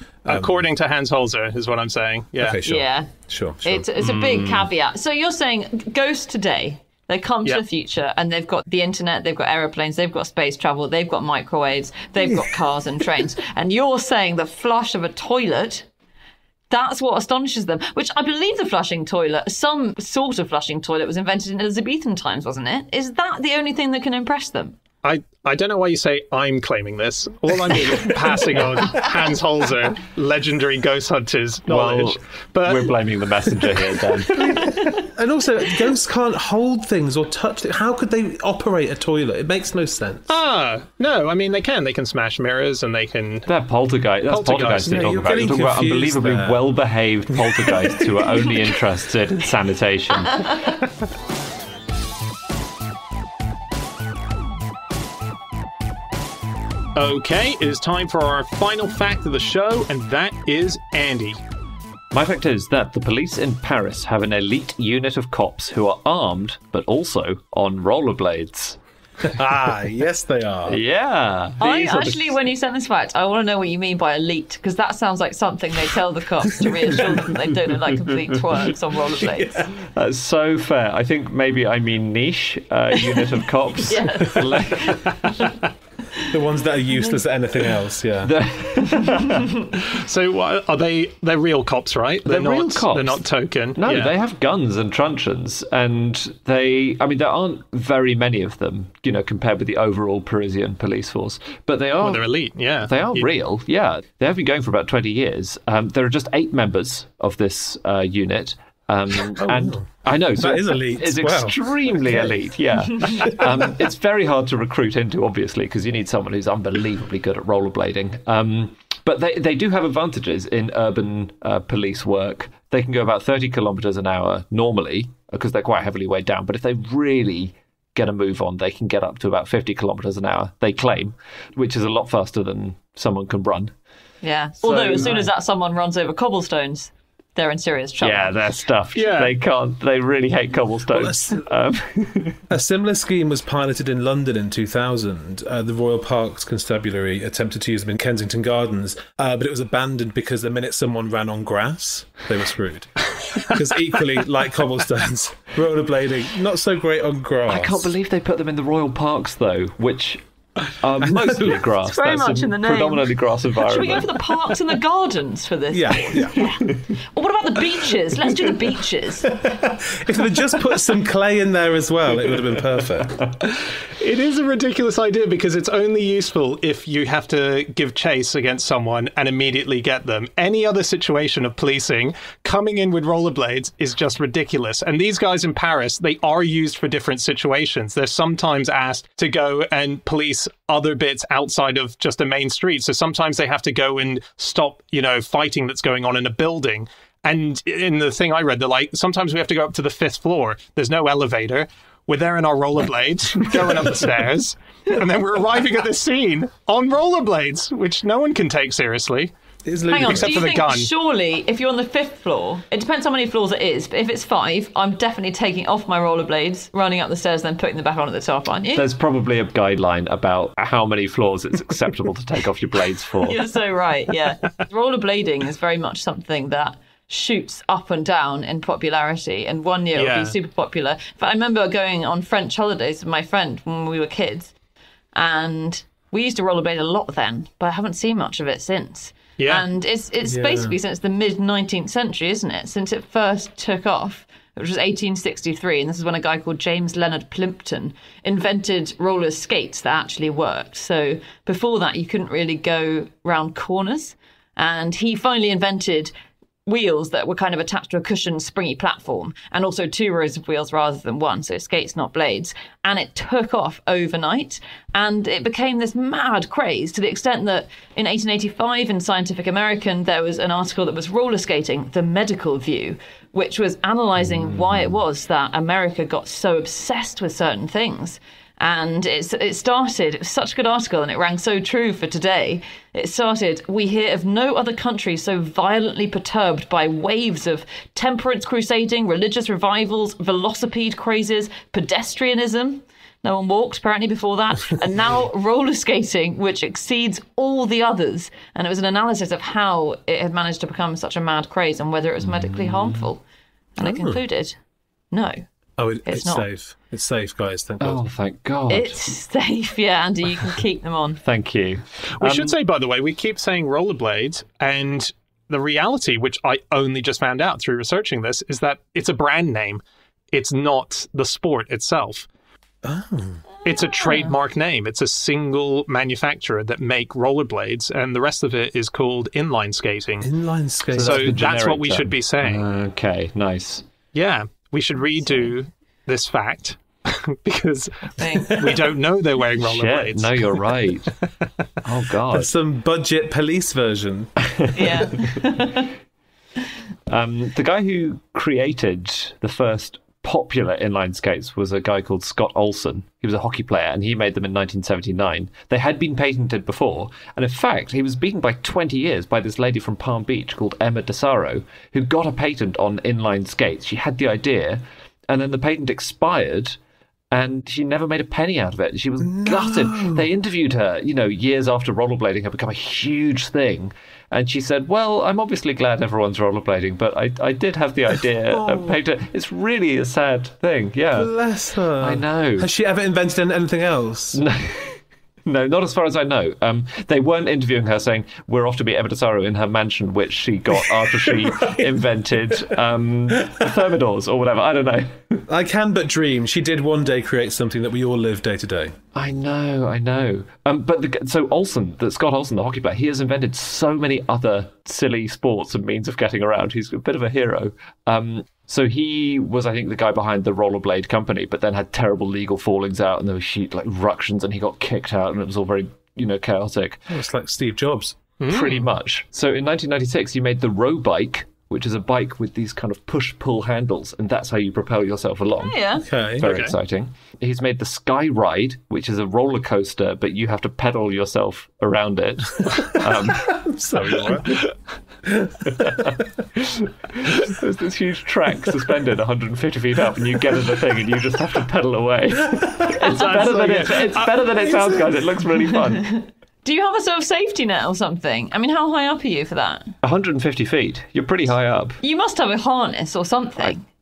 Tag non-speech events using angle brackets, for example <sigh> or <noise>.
Um, according to Hans Holzer, is what I'm saying. Yeah. Okay, sure. Yeah. Sure, sure. It's, it's a big hmm. caveat. So you're saying ghosts today, they come to Yeah. the future and they've got the internet, they've got aeroplanes, they've got space travel, they've got microwaves, they've got <laughs> cars and trains. And you're saying the flush of a toilet. That's what astonishes them. Which I believe the flushing toilet, some sort of flushing toilet, was invented in Elizabethan times, wasn't it? Is that the only thing that can impress them? I, I don't know why you say I'm claiming this. All I'm doing is passing on <laughs> Hans Holzer, legendary ghost hunters knowledge. but We're blaming the messenger here, Dan. <laughs> And also, ghosts can't hold things or touch things. How could they operate a toilet? It makes no sense. ah, no, I mean they can. They can smash mirrors and they can. They're poltergeist. That's Poltergeist. poltergeist you're No, talking you're about. You're talking about unbelievably there. well-behaved poltergeists who are only interested in sanitation. <laughs> Okay, it is time for our final fact of the show, and that is Andy. My fact is that the police in Paris have an elite unit of cops who are armed, but also on rollerblades. <laughs> ah, yes, they are. Yeah. I these are the- actually, when you sent this fact, I want to know what you mean by elite because that sounds like something they tell the cops to reassure them that they don't look like complete twerps on rollerblades. <laughs> That's so fair. I think maybe I mean niche uh, unit of cops. <laughs> Yes. The ones that are useless at anything else, yeah. <laughs> <laughs> So what, are they? They're real cops, right? They're not, real cops. They're not token. No, Yeah. they have guns and truncheons, and they. I mean, there aren't very many of them, you know, compared with the overall Parisian police force. But they are. Well, they're elite. Yeah, They are You- real, yeah. They have been going for about 20 years. Um, there are just eight members of this uh, unit. Um, <laughs> and I know so That is elite. It's Wow. extremely elite, yeah. <laughs> um, it's very hard to recruit into, obviously, because you need someone who's unbelievably good at rollerblading. Um, but they, they do have advantages in urban uh, police work. They can go about 30 kilometers an hour normally because they're quite heavily weighed down. But if they really get a move on, they can get up to about 50 kilometers an hour, they claim, which is a lot faster than someone can run. Yeah. Although as soon as that someone runs over cobblestones, they're in serious trouble. Yeah, they're stuffed. Yeah. They can't, they really hate cobblestones. um, <laughs> A similar scheme was piloted in London in 2000. Uh, the Royal Parks Constabulary attempted to use them in Kensington Gardens, uh, but it was abandoned because the minute someone ran on grass, they were screwed. <laughs> Because equally, like cobblestones, <laughs> rollerblading, not so great on grass. I can't believe they put them in the royal parks, though, which are <laughs> uh, mostly grass. very That's much in the name. Predominantly grass Should we go for the parks and the gardens for this? Yeah, yeah. Or what about the beaches? Let's do the beaches. <laughs> If they'd just put some clay in there as well, it would have been perfect. It is a ridiculous idea because it's only useful if you have to give chase against someone and immediately get them. Any other situation of policing coming in with rollerblades is just ridiculous. And these guys in Paris, they are used for different situations. They're sometimes asked to go and police other bits outside of just a main street. So sometimes they have to go and stop, you know, fighting that's going on in a building. And in the thing I read, they're like, sometimes we have to go up to the fifth floor. There's no elevator. We're there in our rollerblades, <laughs> going up the stairs, and then we're arriving at the scene on rollerblades, which no one can take seriously. It's Hang on. Except do you for the think gun. surely if you're on the fifth floor, it depends how many floors it is, but if it's five, I'm definitely taking off my rollerblades, running up the stairs, then putting them back on at the top, aren't you? There's probably a guideline about how many floors it's acceptable to take off your blades for. <laughs> You're so right, yeah. Rollerblading is very much something that shoots up and down in popularity, and one year it'll be super popular. But I remember going on French holidays with my friend when we were kids, and we used to rollerblade a lot then, but I haven't seen much of it since. Yeah. And it's it's Yeah. basically since the mid 19th century, isn't it? Since it first took off, which was 1863, and this is when a guy called James Leonard Plimpton invented roller skates that actually worked. So before that, you couldn't really go round corners, and he finally invented wheels that were kind of attached to a cushioned springy platform and also two rows of wheels rather than one so skates not blades. And it took off overnight and it became this mad craze to the extent that in 1885 in scientific american there was an article that was roller skating the medical view which was analyzing why it mm. was that america got so obsessed with certain things and it's, it started, it was such a good article and it rang so true for today. It started, we hear of no other country so violently perturbed by waves of temperance crusading, religious revivals, velocipede crazes, pedestrianism. No one walked apparently before that. <laughs> and now roller skating, which exceeds all the others. And it was an analysis of how it had managed to become such a mad craze and whether it was medically hmm. harmful. And it oh. concluded, no. Oh, it, It's it's, not. safe. It's safe, guys. Thank God. Oh, thank God. It's safe, yeah, Andy. You can keep them on. <laughs> Thank you. We Um, should say, by the way, we keep saying rollerblades, and the reality, which I only just found out through researching this, is that it's a brand name. It's not the sport itself. Oh. It's a trademark name. It's a single manufacturer that make rollerblades, and the rest of it is called inline skating. Inline skating. So the that's what we term. should be saying. Okay, nice. yeah, we should redo this fact <laughs> because Thing. we don't know they're wearing rollerblades. no, you're right. <laughs> oh, God. Some budget police version. Yeah. <laughs> Um, the guy who created the first popular inline skates was a guy called Scott Olson. He was a hockey player and he made them in 1979. They had been patented before, and in fact, he was beaten by 20 years by this lady from Palm Beach called Emma DeSaro, who got a patent on inline skates. She had the idea, and then the patent expired. And she never made a penny out of it. She was gutted. They interviewed her, you know, years after rollerblading had become a huge thing. And she said, Well, I'm obviously glad everyone's rollerblading, but I, I did have the idea <laughs> of oh. patent. It's really a sad thing. Yeah. Bless her. I know. Has she ever invented anything else? No, not as far as I know. Um, they weren't interviewing her saying, We're off to meet Emma DeSaro in her mansion, which she got <laughs> after she invented um, thermidors or whatever. I don't know. I can but dream. She did one day create something that we all live day to day. I know, I know. Um, but the, so Olson, the Scott Olson, the hockey player, he has invented so many other silly sports and means of getting around. He's a bit of a hero. Um, so he was, I think, the guy behind the rollerblade company, but then had terrible legal fallings out, and there were huge, like ructions, and he got kicked out, and it was all very, you know, chaotic. Oh, it's like Steve Jobs. Pretty much. So in 1996, he made the row bike, which is a bike with these kind of push-pull handles, and that's how you propel yourself along. yeah. Okay. Very Okay. exciting. He's made the Sky Ride, which is a roller coaster, but you have to pedal yourself around it. <laughs> Um, Sorry, Laura. <laughs> there's this huge track suspended 150 feet up, and you get in the thing, and you just have to pedal away. <laughs> It's better than it. It's better than it sounds, guys. It looks really fun. <laughs> Do you have a sort of safety net or something? I mean, how high up are you for that? 150 feet. You're pretty high up. You must have a harness or something.